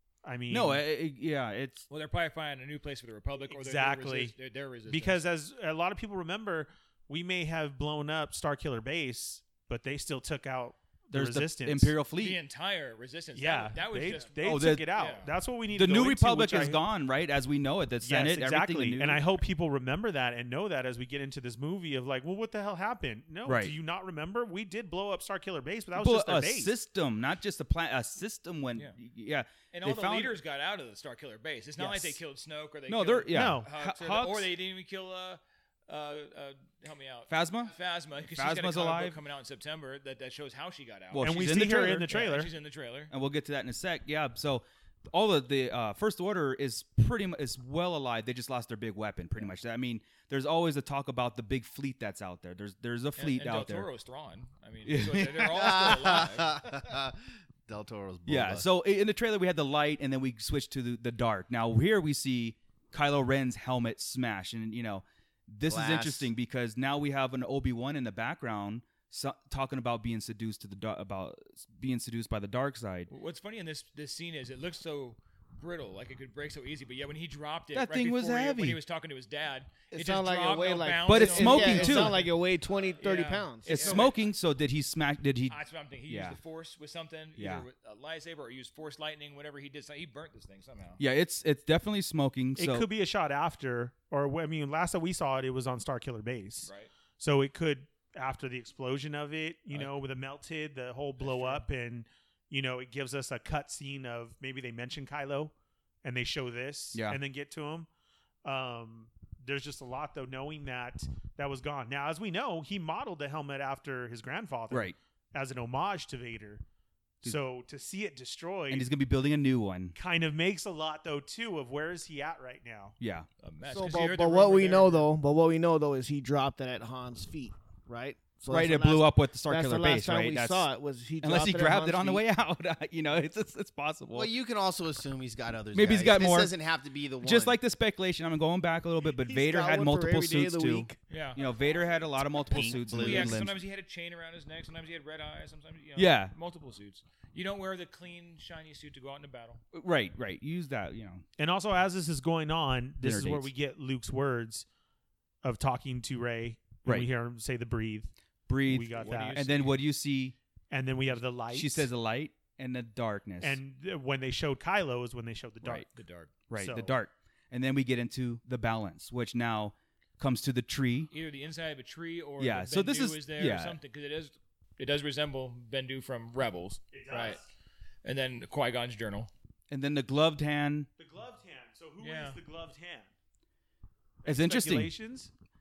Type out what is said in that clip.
I mean, No, it, it- yeah, it's Well, they're probably finding a new place for the Republic. Or Exactly. Their, their, resist, their, their resistance. because as a lot of people remember, we may have blown up Starkiller Base, but they still took out the there's the, resistance. Imperial the fleet. entire resistance. yeah, That, that was they, just. they Oh, took the- it out. yeah. That's what we need. The to New go Republic into, which is I- gone, right? As we know it, the Yes, Senate, exactly. everything. And I hope people remember that and know that as we get into this movie of like, well, what the hell happened? No, Right. do you not remember? We did blow up Starkiller Base, but that was But just their a base. system, not just a plan. A system when, yeah, Yeah. and all they the found- leaders got out of the Star Killer base. It's not like they Yes. killed Snoke or they No, killed they're yeah. No. Hux or, the- Hux- or they didn't even kill. Uh, uh, uh, help me out. Phasma? Phasma. Because she's got a Phasma's comic book alive. coming out in September that, that shows how she got out. Well, and we she's in the see her trailer. in the Yeah, Yeah, and trailer. she's in the trailer. and we'll get to that in a sec. Yeah, so all of the uh, first order is pretty much is well alive. They just lost their big weapon, pretty much. I mean, there's always a talk about the big fleet that's out there. There's there's a fleet and, and out Del there. Toro's Thrawn. I mean, so they're, they're all still alive. Del Toro's Yeah. Boba. So i- in the trailer we had the light, and then we switched to the, the dark. Now here we see Kylo Ren's helmet smash, and you know this Blast. is interesting because now we have an Obi Wan in the background so, talking about being seduced to the dar- about being seduced by the dark side. What's funny in this this scene is it looks so brittle, like it could break so easy. But yeah, when he dropped it, That right thing was before he- heavy. when he was talking to his dad, It, it, just sounded like dropped, it weighed no like, bounce, But it's no- smoking, yeah, too. It sounded like it weighed 20, 30 Yeah. pounds. It's Yeah. smoking, so did he smack? Did he? That's what I'm thinking. He Yeah. used the force with something, Yeah. either with a lightsaber or used force lightning, whatever he did. So he burnt this thing somehow. Yeah, it's it's definitely smoking. It So could be a shot after, or wh- I mean, last time we saw it, it was on Star Killer Base, Right. so it could after the explosion of it, you know, with the melted, the whole blow up, and you know, it gives us a cut scene of maybe they mention Kylo, and they show this, Yeah. and then get to him. Um, there's just a lot though, knowing that that was gone. Now, as we know, he modeled the helmet after his grandfather, right, as an homage to Vader. So to see it destroyed, and he's gonna be building a new one. kind of makes a lot though too of where is he at right now Yeah, A mess. So, 'Cause you but, heard but the what rumor we there- know though, but what we know though is he dropped it at Han's feet, right? So right. It that's the blew last- up with the Star that's Killer the last Base, time right? We That's- saw it was he unless he dropped grabbed it it, on the way out. out. you know, it's it's, it's possible. Well, you can also assume he's got others. Maybe he's guys. got this more. Doesn't have to be the one. Just like the speculation, I'm going back a little bit, but He's Vader got had one for multiple every day of suits the too. week. Yeah. You know, Vader had a lot of multiple Pink, suits blue. and yeah, 'cause limbs. sometimes he had a chain around his neck. Sometimes he had red eyes. Sometimes you know, Yeah. multiple suits. You don't wear the clean, shiny suit to go out into battle. Right, right. Use that. You know, and also as this is going on this Dinner is where dates. we get luke's words of talking to ray Right. we hear him say the breathe breathe. we got What do you that and then what do you see? and then we have the light She says a light and the darkness. and th- when they showed kylo is when they showed the dark Right. The dark. right, so- the dark. And then we get into the balance, which now comes to the tree. Either the inside of a tree or Yeah, The so this Bendu is- is there yeah. or something because it is it does resemble Bendu from Rebels. It does. Right. And then Qui Gon's journal. And then the gloved hand the gloved hand so who is Yeah. the gloved hand is interesting. Speculations?